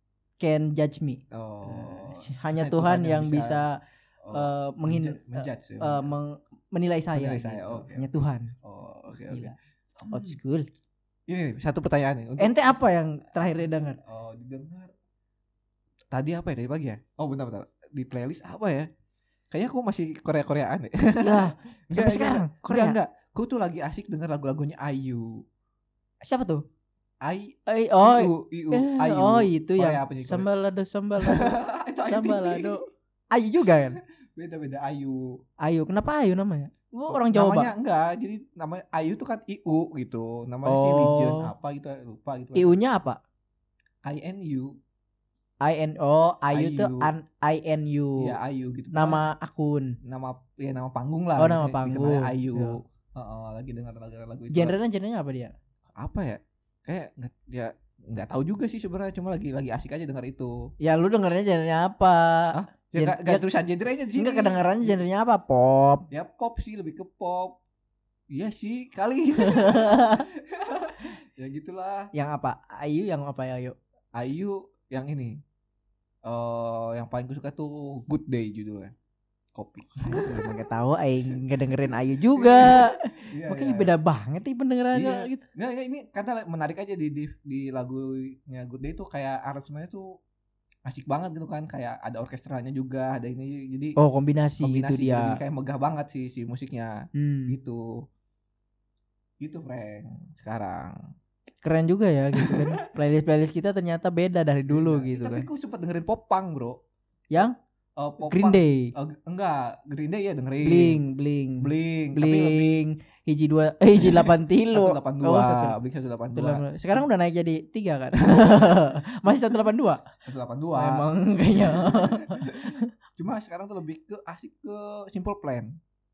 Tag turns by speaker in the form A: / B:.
A: can judge me.
B: Oh.
A: Eh, Hanya Tuhan yang bisa,
B: oh,
A: eh, menghin-
B: menja- menjudge ya,
A: eh,
B: menjudge.
A: meng- menilai saya.
B: Menilai saya,
A: gitu.
B: oke,
A: Hanya
B: oke.
A: Tuhan.
B: Oh, oke oke.
A: Gila.
B: Hmm,
A: Old school.
B: Ini nih, satu pertanyaan nih. untuk-
A: Ente apa yang terakhir didengar? Iya,
B: Oh, didengar. Tadi apa ya dari pagi ya? Oh, bentar bentar. Di playlist apa ya? Kayaknya aku masih Korea-Koreaan deh.
A: Nah,
B: Enggak,
A: sampai sekarang
B: Enggak,
A: Korea.
B: enggak. Aku tuh lagi asik denger lagu-lagunya Ayu.
A: Siapa tuh?
B: Ai
A: Eh, oh,
B: IU, IU,
A: eh,
B: Ayu.
A: oh itu
B: Korea
A: yang
B: apa nih, Korea?
A: sambalado sambalado
B: Itu Ayu Ting Ting.
A: sambalado. Ayu juga kan?
B: Beda-beda Ayu.
A: Ayu, kenapa Ayu namanya? Lu orang Jawa
B: namanya
A: banget.
B: enggak jadi namanya Ayu tuh kan IU gitu namanya si
A: Oh.
B: Legion apa gitu lupa gitu kan.
A: IU-nya apa?
B: I N U
A: I N O Ayu tuh
B: Ayu.
A: an I N U.
B: ya Ayu gitu
A: Oh. Nama akun.
B: Pokoknya nama ya nama panggung lah
A: Oh,
B: gitu ya,
A: nama
B: dikenalnya
A: panggung.
B: Ayu
A: Iya.
B: Heeh, lagi dengar lagu lagu itu
A: Genrenya genrenya apa dia?
B: apa ya kayak nggak ya nggak tahu juga sih sebenarnya cuma lagi lagi asik aja dengar itu
A: Ya lu dengernya genrenya apa?
B: Ah, ya
A: Gen-
B: nggak nggak
A: ya-
B: tulisan genre aja sih
A: Enggak kedengarannya genrenya apa? Pop.
B: ya pop sih lebih ke pop iya sih kali ya gitulah
A: yang apa? Ayu yang apa ya, Ayu?
B: Ayu yang ini. Eh yang paling gue suka tuh Good Day judulnya. Kopi.
A: Enggak tahu aing enggak dengerin Ayu juga.
B: Iya,
A: Makanya
B: iya.
A: beda banget nih pendengarannya
B: Iya.
A: gitu.
B: Nggak, nggak, ini karena menarik aja di di, di lagunya Good Day tuh kayak aransemennya tuh asik banget gitu kan kayak ada orkestranya juga ada ini jadi
A: Oh, kombinasi, gitu
B: gitu, jadi
A: dia.
B: kayak megah banget sih si musiknya
A: Hmm,
B: gitu gitu Frank sekarang
A: keren juga ya gitu kan. Playlist-playlist kita ternyata beda dari dulu
B: Iya.
A: gitu
B: tapi
A: kan.
B: gue sempet dengerin popang bro
A: Yang
B: Eh, popang,
A: Green Day,
B: eh, enggak Green Day ya dengerin
A: Blink, Blink, Blink,
B: Blink, tapi lebih
A: Blink, hiji dua, eh, hiji
B: satu
A: delapan tilu.
B: delapan
A: Oh,
B: dua,
A: satu-
B: Blink satu delapan
A: Satu
B: dua,
A: delapan- Sekarang udah naik jadi tiga kan. Masih satu delapan dua.
B: satu delapan dua.
A: Oh, Emang kayaknya.
B: Nah, Cuma sekarang tuh lebih ke asik ke Simple Plan.